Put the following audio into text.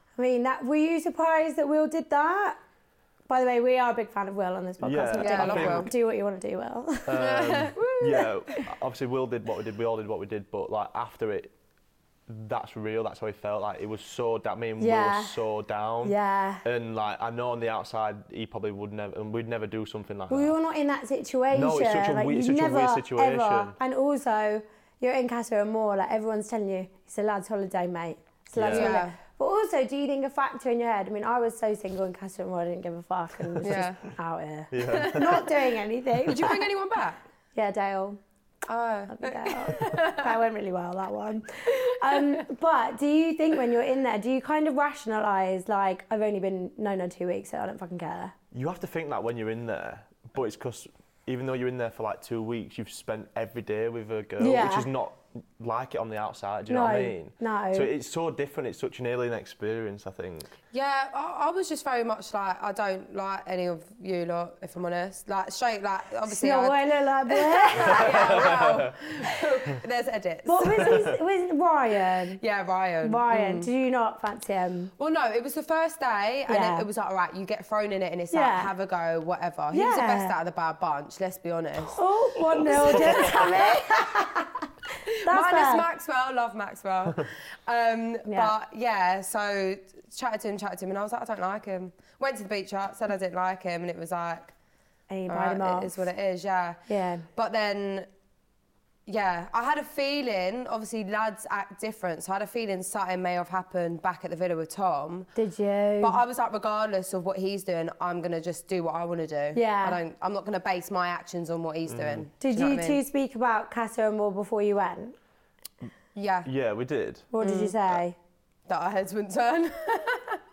I mean, that, were you surprised that Will did that? By the way, we are a big fan of Will on this podcast. Yeah, We Yeah, I do. love Will. Do what you want to do, Will. Um, yeah, obviously Will did what we did. We all did what we did, but like after it, that's real. That's how he felt. Like it was so down. Me and Will Yeah. were so down. Yeah. And like I know on the outside he probably would never, and we'd never do something like Well, that. you're not in that situation. No, it's such a like, wei- you such a weird never, situation. Ever. And also, you're in Casa Amor, like everyone's telling you, it's a lad's holiday, mate. It's a lad's Yeah. Yeah. holiday. But also, do you think a factor in your head? I mean, I was so single in Casa Amor, I didn't give a fuck and was Yeah. just out here. not doing anything. Did you bring anyone back? Yeah, Dale. Oh. Love you, Dale. that went really well, that one. Um, but do you think when you're in there, do you kind of rationalise, like, I've only been known her two weeks, so I don't fucking care? You have to think that when you're in there, but it's because even though you're in there for like two weeks, you've spent every day with a girl, which Yeah. is not like it on the outside. Do you know what I No, mean? no. So it's so different. It's such an alien experience. I think. Yeah, I, I was just very much like, I don't like any of you lot, if I'm honest. Like, straight, like, obviously. Not I, what I look like, but- yeah, wow. There's edits. What was his, was Ryan? Yeah, Ryan. Ryan, do you not fancy him? Well, no, it was the first day, and Yeah. it, it was like, all right, you get thrown in it, and it's Yeah. like, have a go, whatever. He was the Yeah. best out of the bad bunch, let's be honest. Oh, one nil, just come in. That's Minus fair. Maxwell, love Maxwell. um, Yeah. But yeah, so chatted to him, chatted to him, and I was like, I don't like him. Went to the beach hut, said I didn't like him, and it was like, And he all bought him right, off. Uh, it is what it is, yeah. Yeah. But then, yeah, I had a feeling, obviously, lads act different, so I had a feeling something may have happened back at the villa with Tom. Did you? But I was like, regardless of what he's doing, I'm gonna just do what I want to do. Yeah. I don't. I'm not gonna base my actions on what he's doing. Do did know you what I two mean? speak about Casa and Moore before you went? Yeah. Yeah, we did. What Mm. did you say? That our heads wouldn't turn.